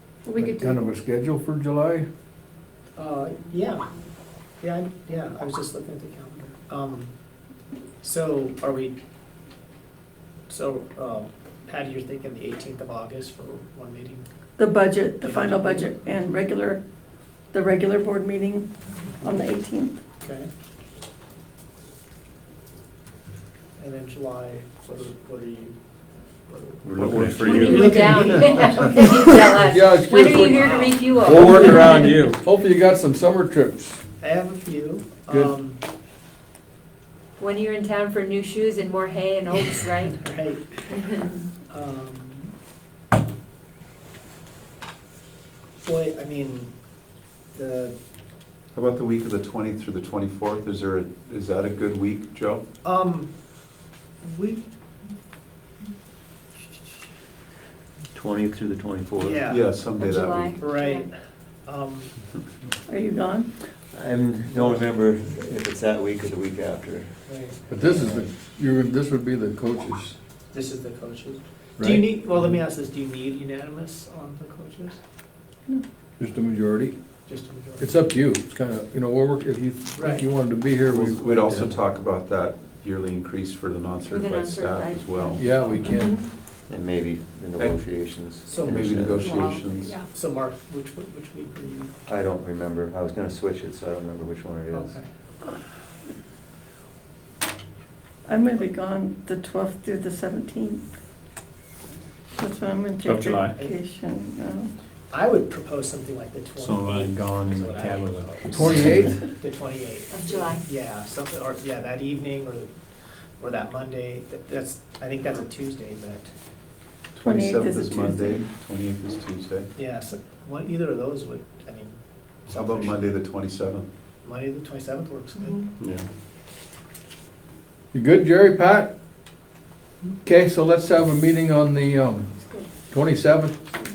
We could kind of do, a schedule for July? Uh, yeah, yeah, I- yeah, I was just looking at the calendar. Um, so are we, so, um, Patty, you're thinking the eighteenth of August for one meeting? the budget, the final budget and regular, the regular board meeting on the eighteenth. Okay. And then July, what are, what are you? what are- We're looking for When are you. you down? Then you tell us. Yeah, it's When good are you for- here to review all? We'll work around you. Hopefully you got some summer trips. I have a few. Good. Um, When you're in town for new shoes and more hay and oats, right? right. Um, Boy, I mean, the, How about the week of the twentieth through the twenty-fourth? Is there, a- is that a good week, Joe? um, we, Twentieth through the twenty-fourth. Uh, yeah. Yeah, someday Of that July. week. Right. Um, Are you gone? I don't remember if it's that week or the week after. right. But this is the, you, this would be the coaches, This is the coaches. Do you right? need, well, let me ask this, do you need unanimous on the coaches? Just a majority. Just a majority? It's up to you. It's kind of, you know, we're, work- if you think you wanted to be here, we. We'd also talk about that yearly increase for the non-certified staff non-certified. as well. Yeah, we can. Mm-hmm. And maybe the negotiations. So- And Maybe negotiations. So Mark, which, which week are you? I don't remember. I was gonna switch it, so I don't remember which one it is. Okay. I'm gonna be gone the twelfth through the seventeenth. That's when I'm gonna Of take July. vacation, no. I would propose something like the So twenty. um, I'm gone in the Cadillac. Twenty-eighth? The twenty-eighth. Of July. Yeah, something, or, yeah, that evening or, or that Monday, That- that's, I think that's a Tuesday, but, Twenty-eighth Twenty-seventh is a is Monday, Tuesday. twenty-eighth is Tuesday. yeah, so, one, either of those would, I mean. How about selfish. Monday, the twenty-seventh? Monday, the twenty-seventh works good. Mhm. Yeah. You good, Jerry, Pat? Okay, so let's have a meeting on the, um, twenty-seventh.